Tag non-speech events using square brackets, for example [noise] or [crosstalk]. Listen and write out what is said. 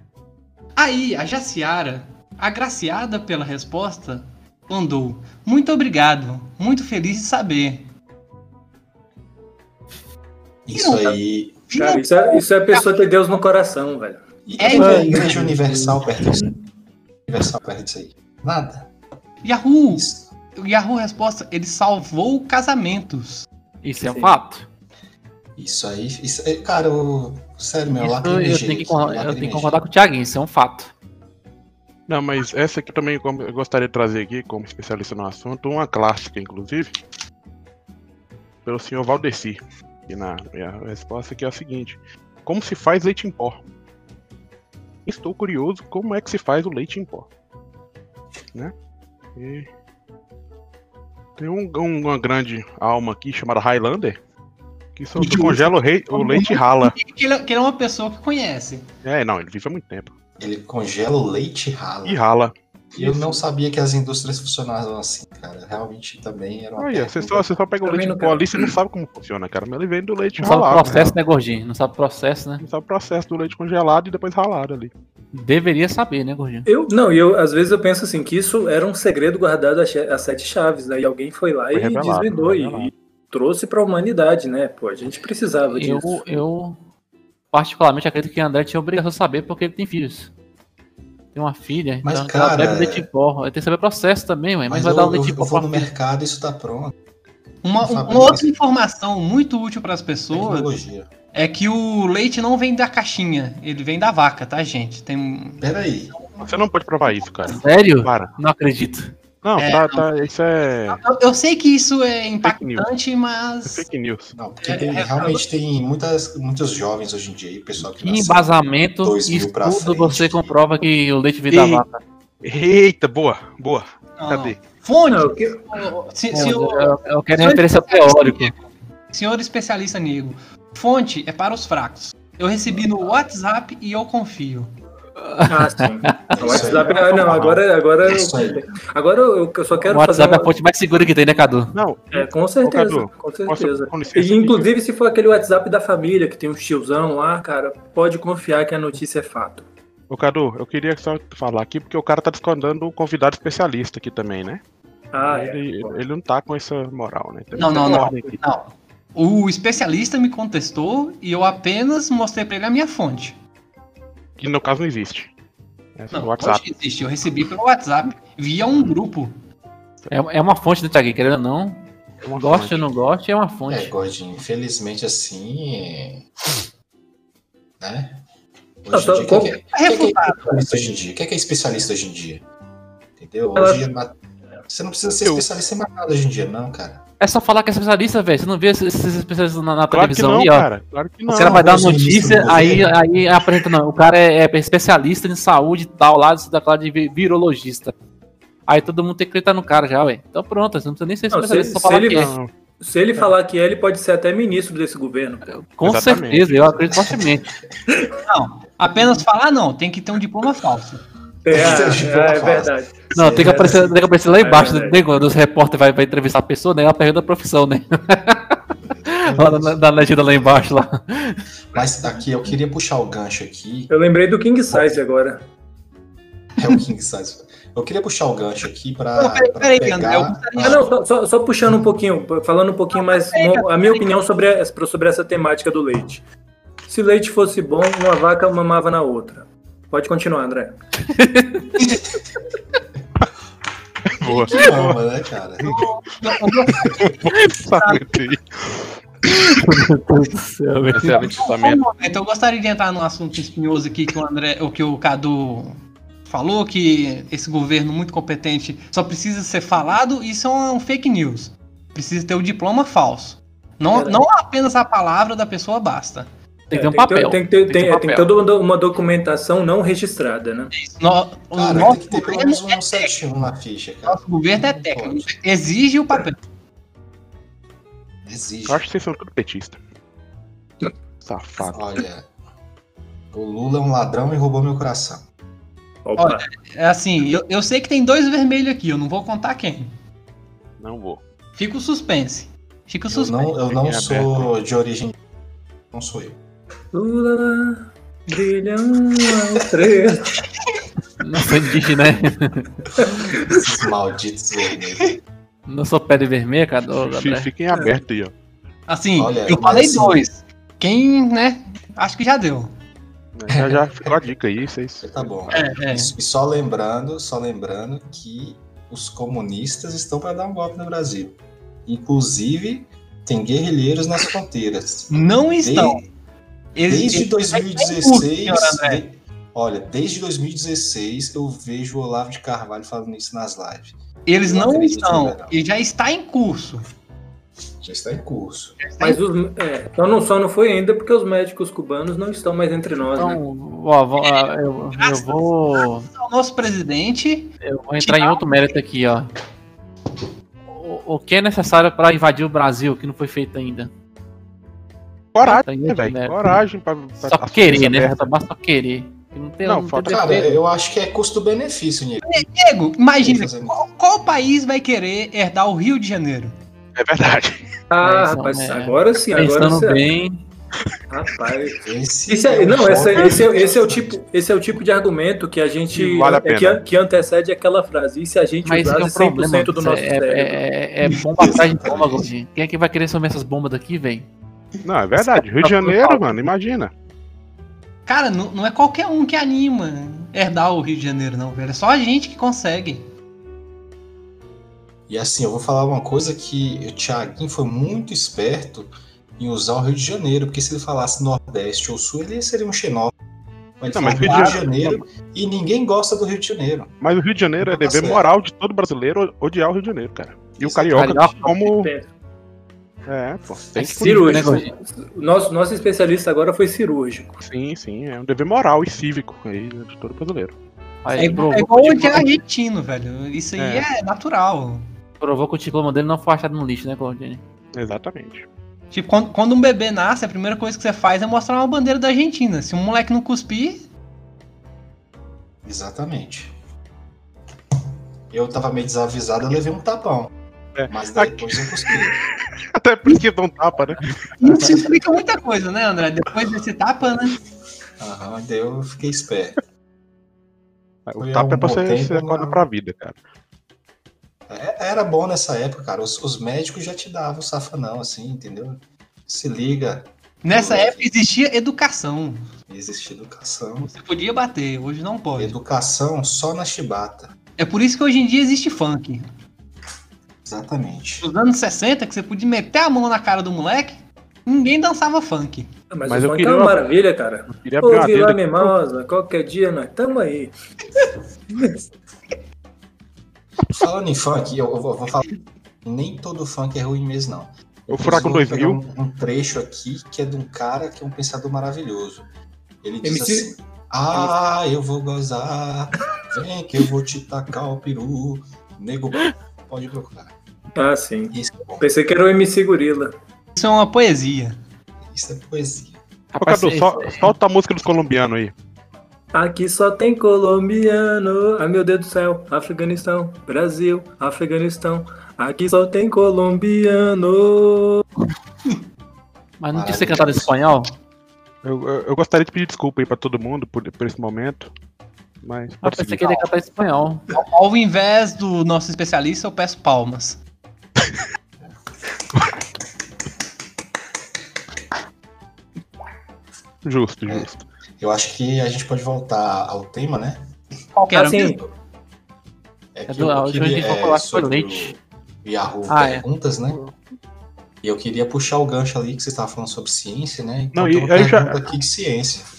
Aí, a Jaciara, agraciada pela resposta, mandou: Muito obrigado, muito feliz de saber. Isso tá- aí. Cara, isso é, isso é a pessoa ter Deus no coração, velho. E É, é, então. a gente. Igreja Universal perto disso. Universal perto disso aí. Nada. Yahoo! Isso. Yahoo Resposta, ele salvou casamentos. Isso é um Sim. fato. Isso aí. Isso, é- cara, eu, sério, meu, Isso eu, lacrimejei tenho que, aqui, con- eu tenho lacrimejei. que concordar com o Thiaguinho, isso é um fato. Não, mas essa aqui também como- eu gostaria de trazer aqui, como especialista no assunto, uma clássica, inclusive, pelo senhor Valdeci. E na minha resposta aqui é a seguinte: Como se faz leite em pó? Estou curioso como é que se faz o leite em pó. Né? E tem um- um- uma grande alma aqui chamada Highlander que só Que congela o, rei- o leite e rala. Que ele, que ele é uma pessoa que conhece. É, não, ele vive há muito tempo. Ele congela o leite e rala. E rala. E eu não sabia que as indústrias funcionavam assim, cara. Realmente também era uma. Olha, você só, pergunta. você só pega o Também leite não em pó quero. ali, você não sabe como funciona, cara. Mas ele vem do leite Não sabe o ralado. processo, né, Gordinho? Não sabe o processo, né? Não sabe o processo do leite congelado e depois ralado ali. Deveria saber, né, Gordinho? Eu, não, e eu às vezes eu penso assim, que isso era um segredo guardado a, che- a sete chaves, né? E alguém foi lá Foi e revelado, desvendou foi e, revelado. e trouxe pra humanidade, né? Pô, a gente precisava disso. Eu, eu particularmente acredito que André tinha obrigação de saber porque ele tem filhos. Tem uma filha, Mas, então ela cara, bebe leite em pó. Ele tem que saber o processo também, ué. Mas Mas, vai eu, dar eu- um tipo o leite em eu pó vou pra no filha. mercado e isso tá pronto. Uma, um- Sabe uma outra disso. informação muito útil para as pessoas Tecnologia. é que o leite não vem da caixinha, ele vem da vaca, tá, gente? Tem um- Peraí. Você não pode provar isso, cara. Sério? Para. Não acredito. Não, É, tá, tá, isso é eu, eu sei que isso é news. impactante, mas fake news. Não, porque É, tem- é, realmente tem muitas, muitos jovens hoje em dia, e pessoal que Que nasceu- embasamento dois e mil pra estudo frente. você comprova que o leite vem da Ih, vaca? Eita, boa, boa. não, não. Cadê? fonte. Não, que- se- Bom, se o- eu, eu quero se um o referência teórica. senhor especialista nego, fonte é para os fracos. Eu recebi no WhatsApp e eu confio. Ah, sim. [laughs] O Isso aí. WhatsApp, ah, não, agora, agora, eu, Isso aí. agora eu, eu só quero o WhatsApp é fazer. a fonte mais segura que tem, né, Cadu? Não, É, com certeza, Cadu, com posso- certeza. com licença, E, inclusive, se for aquele WhatsApp da família, que tem um tiozão lá, cara, pode confiar que a notícia é fato. Ô Cadu, eu queria só falar aqui, porque o cara tá descontando o convidado especialista aqui também, né? Ah, é. ele, ele não tá com essa moral, né? Tem- Não, tem não, uma não. ordem aqui. Não. O especialista me contestou e eu apenas mostrei pra ele a minha fonte. Que no caso não existe. Essa Não, é o WhatsApp. fonte existe. Eu recebi pelo WhatsApp, via um grupo. É, é uma fonte do Thiaguinho, querendo ou não. é uma Goste ou fonte. não goste, é uma É, fonte. gordinho, infelizmente assim. é, Né? Não, Hoje só- em dia, o que, que é- É o que, que é refutado. especialista hoje em dia? O que, que é especialista hoje em dia? Entendeu? Ela- Hoje é ma- Você não precisa ser Eu- especialista em mais nada hoje em dia, não, cara. É só falar que é especialista, velho. Você não vê esses esses especialistas na, na Claro que televisão não, aí, ó. cara. Claro que não. o cara vai dar uma Deus, notícia, ministro do aí, governo. aí apresenta, não. O cara é, é especialista em saúde e tal, lá da classe de vi- virologista. Aí todo mundo tem que acreditar no cara já, velho. Então pronto, você não precisa nem ser Não, se- especialista, só se falar ele- que é. Não, Se ele falar que é, ele pode ser até ministro desse governo. Com Exatamente. certeza, eu acredito fortemente. Apenas falar não, tem que ter um diploma falso. É, é, é Fala. verdade. Não, tem que, é aparecer, assim. tem que aparecer lá É embaixo, verdade. né, quando os repórteres vai, vai entrevistar a pessoa, né? Ela pergunta a profissão, né? [laughs] lá na, na legenda lá embaixo, lá. Mas aqui eu queria puxar o gancho aqui. Eu lembrei do King Size agora. É o King Size. Eu queria puxar o gancho aqui pra. Não, peraí, pra peraí, pegar- André, eu gostaria- Ah, não, só, só- só puxando um pouquinho, falando um pouquinho mais mo- a minha opinião sobre, a- sobre essa temática do leite. Se leite fosse bom, uma vaca mamava na outra. Pode continuar, André. boa. é Que ama, né, cara? Pensamento aí. Meu Deus do céu, velho. Excelente pensamento. Então eu gostaria de entrar num assunto espinhoso aqui que o André, o que o Cadu falou, que esse governo muito competente só precisa ser falado, isso é um fake news. Precisa ter o diploma falso. Não, Verdade. não apenas a palavra da pessoa basta. Tem que ter É, um papel. Tem que ter, Tem que tem- ter um é, tem papel. toda uma documentação não registrada, né? No- o Cara, tem nosso, que ter pelo governo, menos um 71 na ficha, cara. nosso governo é Não técnico. pode. Exige o papel. Exige. Eu acho que vocês são tudo petista. Safado. Olha. O Lula é um ladrão e roubou meu coração. Opa. Olha, É assim, eu, eu sei que tem dois vermelhos aqui, eu não vou contar quem. Não vou. Fica o suspense. Fica o Eu suspense. não, eu não É sou de origem. Não sou eu. Uh, Lula, brilha uma estrela. Não sou indígena, né? Esses malditos vermelhos. Não sou pele [laughs] vermelha, cara. ô, Fi- Gabriel. Fiquem abertos aí, ó. Assim, Olha, eu falei mas assim- dois. Quem, né? Acho que já deu. É. Já, já ficou a dica aí, vocês. Tá bom. É, é. E só lembrando, só lembrando que os comunistas estão para dar um golpe no Brasil. Inclusive, tem guerrilheiros nas fronteiras. Não De- estão. Eles- desde eles- é tudo, 2016. senhor um André. de- olha, desde 2016 eu vejo o Olavo de Carvalho falando isso nas lives. Eles eu não acredito, né, estão. não. E já está em curso. Já está em curso. Mas os, é, só, não, só não foi ainda porque os médicos cubanos não estão mais entre nós, né? Então, ó, vó- ó, eu, eu vou. O nosso presidente. Eu vou entrar em outro mérito aqui, ó. O, o que é necessário para invadir o Brasil que não foi feito ainda? Tá Coragem, em né, outro velho? mérito. Coragem pra. pra Só pra- querer, né? aberta. Só basta querer. Que Não tem, Não, tem falta- Cara, defeito. eu acho que é custo-benefício, Nilo. Diego, imagina. Fazer- Qual, qual país vai querer herdar o Rio de Janeiro? É verdade. Ah, são, rapaz, é, agora sim, agora é Pensando sim. bem. Rapaz. Esse Isso é, um não, essa- golpe esse, é- esse é o tipo, esse é o tipo de argumento que a gente Que vale a é, que, pena. que antecede aquela frase. E se a gente Mas isso que é um usasse 100% problema. do nosso é, cérebro? é- é- é bomba atrás de bomba, Exatamente. Gordinho. Quem é que vai querer somar essas bombas daqui, velho? Não, é verdade. Rio de Janeiro, mano, imagina. Cara, não, não é qualquer um que anima herdar o Rio de Janeiro, não, velho. É só a gente que consegue. E assim, eu vou falar uma coisa que o Thiaguinho foi muito esperto em usar o Rio de Janeiro, porque se ele falasse Nordeste ou Sul, ele seria um xenófobo. Mas ele Não, mas falou Rio de Rio de Janeiro- Janeiro e ninguém gosta do Rio de Janeiro. Mas o Rio de Janeiro é Tá dever certo. moral de todo brasileiro odiar o Rio de Janeiro, cara. E o Isso, carioca, carioca, como. tem- É, pô. É Tem que cirúrgico, cirúrgico. né, Gordinho? O nosso, nosso especialista agora foi cirúrgico. Sim, sim, é um dever moral e cívico aí de todo brasileiro. É, Aí ele igual- provou, é que igual o odiar diploma- argentino, velho. Isso aí é natural. provou que o diploma dele não foi achado no lixo, né, Gordinho? Exatamente. Tipo, quando, quando um bebê nasce, a primeira coisa que você faz é mostrar uma bandeira da Argentina. Se um moleque não cuspir, Exatamente. Eu tava meio desavisado, eu levei um tapão. É. Mas daí depois eu consegui. Até porque dá um tapa, né? Uhum. Isso explica muita coisa, né, André? Depois desse tapa, né? Aham, daí eu fiquei esperto. O Foi tapa é um pra bom você, tempo, você acorda não. pra vida, cara. É, Era bom nessa época, cara. Os, os médicos já te davam safanão, assim, entendeu? Se liga, Nessa Uhum. época existia educação. existe educação. Você podia bater, hoje não pode. Educação só na chibata. É por isso que hoje em dia existe funk. [laughs] Exatamente. Nos anos 60, que você podia meter a mão na cara do moleque, ninguém dançava funk. Ah, Mas, Mas o eu funk queria é uma uma- maravilha, cara. Eu queria abrir uma Ô, Vila dele. Mimosa, qualquer dia nós tamo aí. Falando em funk, eu, eu vou, vou falar. Nem todo funk é ruim mesmo, não. O Furacão Inclusive, eu 2000. vou pegar Um, um trecho aqui que é de um cara que é um pensador maravilhoso. Ele diz MC? assim: Ah, eu vou gozar, vem que eu vou te tacar o peru. Nego, bom, pode procurar. Ah, sim. Isso é bom, Pensei que era o MC Gorila. Isso é uma poesia. isso é poesia. Ô, Cadu, é- sol- solta a música dos colombianos aí. Aqui só tem colombiano. Ai meu Deus do céu, Afeganistão, Brasil, Afeganistão. Aqui só tem colombiano. Mas não tinha que ser Maravilhoso. cantado em espanhol? Eu, eu- eu gostaria de pedir desculpa aí pra todo mundo por, por esse momento. Mas Ah, pode pensei seguir. que ele ia cantar em espanhol. Ao invés do nosso especialista, eu peço palmas. Justo, justo. Eu acho que a gente pode voltar ao tema, né? Qual que era um Assim, mesmo? É do- ah, hoje a gente vai falar sobre sobre leite. o Yahoo Ah, é. Perguntas, né? E eu queria puxar o gancho ali que você estava falando sobre ciência, né? Então Não, tem e uma aí já- pergunta aqui de ciência.